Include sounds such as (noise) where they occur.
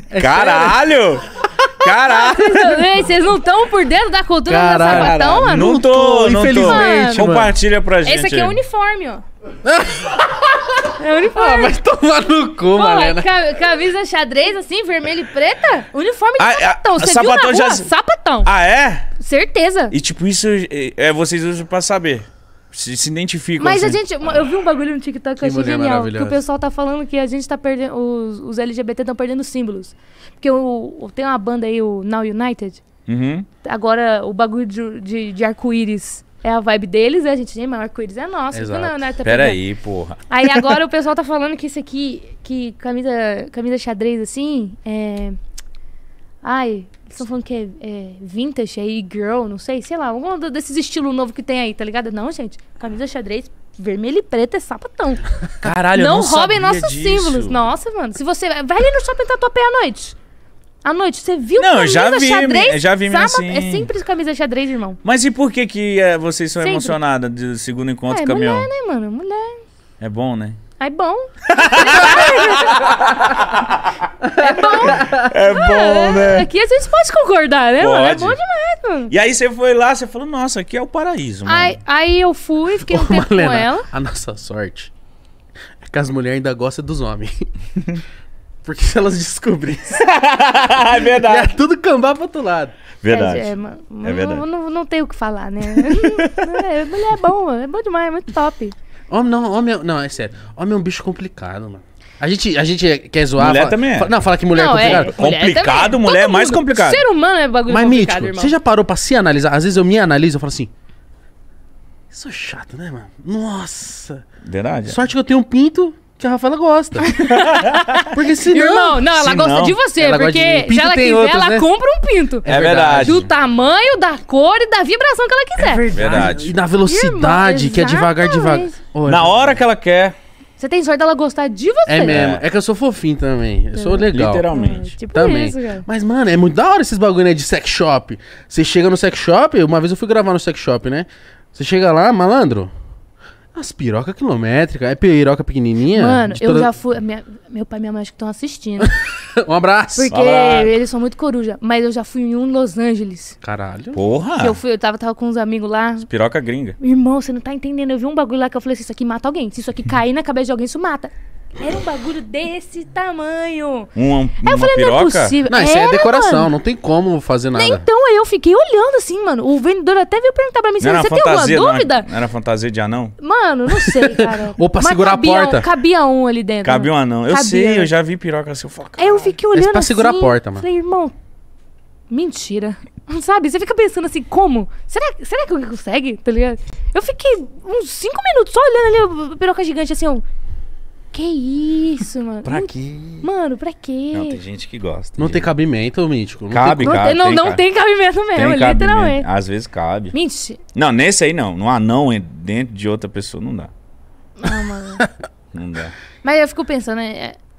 Caralho! Caralho! Ei, Vocês não estão por dentro da cultura Caralho, da sapatão, mano? Não tô, não infelizmente, tô. mano. Compartilha pra gente. Esse aqui é aí. o uniforme, (laughs) ó. é o uniforme. Ah, vai tomar no cu, Pô, Malena. ca- camisa xadrez, assim, vermelho e preta? Uniforme de Ah, ah, sapatão. Você sapatão viu na já rua? se- Sapatão. Ah, é? Certeza. E tipo, isso é, é, vocês usam pra saber. Se, se identificam. Mas a assim. gente. Eu vi um bagulho no TikTok que eu achei Tipo Que mulher genial. Que maravilhosa. o pessoal tá falando que a gente tá perdendo. Os, os LGBT estão perdendo símbolos. Porque o, o- tem uma banda aí, o Now United. Uhum. Agora o bagulho de, de, de arco-íris é a vibe deles, né? A gente, "Ih, mas o arco-íris é nosso. Exato. Não, né? Tá Pera perdendo. aí, porra. Aí agora o pessoal tá falando que isso aqui, que camisa, camisa xadrez assim, é. Ai, eles estão falando que é, é vintage, aí girl, não sei, sei lá, algum do- desses estilos novos que tem aí, tá ligado? Não, gente, camisa xadrez, vermelho e preto é sapatão. Caralho, eu não não roubem sabia nossos disso. símbolos. Nossa, mano, se você. Vai ali no shopping tatuapé à noite. À noite, você viu Não, eu camisa já vi, xadrez? eu já vi, mas Sapa- É assim- sempre camisa xadrez, irmão. Mas e por que que é, vocês são Sempre. emocionadas do segundo encontro é, caminhão? mulher, né, mano? Mulher. É bom, né? É bom. É bom, É, Aqui a gente pode concordar, né, mano? É Pode. bom demais, mano. E aí você foi lá, você falou, nossa, aqui é o paraíso, mano. Aí, aí eu fui, fiquei um Ô, tempo com ela. a nossa sorte é que as mulheres ainda gostam dos homens. (laughs) Porque se (laughs) elas descobrissem, (laughs) é ia (laughs) verdade. tudo cambar pro outro lado. Verdade. É, mano, É verdade. Não, não, não tem o que falar, né? é, mulher é bom, mano. É bom demais, é muito top. Homem não, homem é- não, é sério. Homem é um bicho complicado, mano. A gente, a gente quer zoar. Mulher fala- também é. fala- não, fala que mulher não, é complicada. mulher Complicado, também. mulher é Todo mais mundo. complicado. Ser humano é bagulho Mas, complicado, Mítico, irmão. você já parou pra se analisar? Às vezes eu me analiso e falo assim. Isso é chato, né, mano? Nossa. é. Verdade. Sorte que eu tenho um pinto que a Rafaela (laughs) gosta. Porque senão... Irmão, não, ela Se gosta não, de você, ela gosta de mim. porque se Pinto ela tem quiser, outros, ela né? compra um pinto. É verdade. Do tamanho, da cor e da vibração que ela quiser. Verdade. E na velocidade, Irmão, que é devagar, devagar. exatamente. Olha, Na hora que ela quer, Você tem sorte dela gostar de você. É mesmo. É que eu sou fofinho também. Eu sou legal. É, literalmente. tipo Também. isso, cara. Mas, mano, é muito da hora esses bagulho né, de sex shop. Você chega no sex shop, uma vez eu fui gravar no sex shop, né? Você chega lá, malandro. As piroca quilométrica, é piroca pequenininha. Mano, de eu toda- já fui. minha- meu pai e minha mãe acho que estão (laughs) assistindo. um abraço. Porque Fala. eles são muito coruja. Mas eu já fui em um em Los Angeles. Caralho. Porra. Que Ah. eu fui, eu tava, tava com uns amigos lá. Piroca gringa. Irmão, você não tá entendendo. Eu vi um bagulho lá que eu falei assim, isso aqui mata alguém. Se isso aqui cair na cabeça de alguém, isso mata. Era um bagulho desse tamanho. Uma, Um, uma Aí eu falei, piroca? não é possível. Não, isso aí é Era, decoração, mano. não tem como fazer nada. Então aí eu fiquei olhando assim, mano. O vendedor até veio perguntar pra mim, Não era você uma tem alguma fantasia, é? não era- dúvida? Não era fantasia de anão? Mano, não sei, (laughs) cara. Ou pra Mas segurar a cabia porta. Um, cabia um ali dentro. Cabia um mano. anão. Eu Cabia. né? sei, eu já vi piroca assim. Eu falo, Aí eu fiquei Esse olhando pra segurar a assim, porta, mano. Falei, irmão, mentira. Sabe? Você fica pensando assim, como? Será, será que alguém consegue? Tá ligado? Eu fiquei uns cinco minutos só olhando ali a piroca gigante assim, ó. Que isso, mano? Não- quê? Mano, pra quê? Não, tem gente que gosta. Não tem cabimento, mítico. Não Cabe, Não, cara, tem, não, tem, não cara. tem cabimento Tem mesmo, cabimento. Ah. literalmente. Às vezes cabe. Mentira. Não, nesse aí não. Num anão en- dentro de outra pessoa não dá. Não, mano. (laughs) Não dá. Mas eu fico pensando, é. Tem...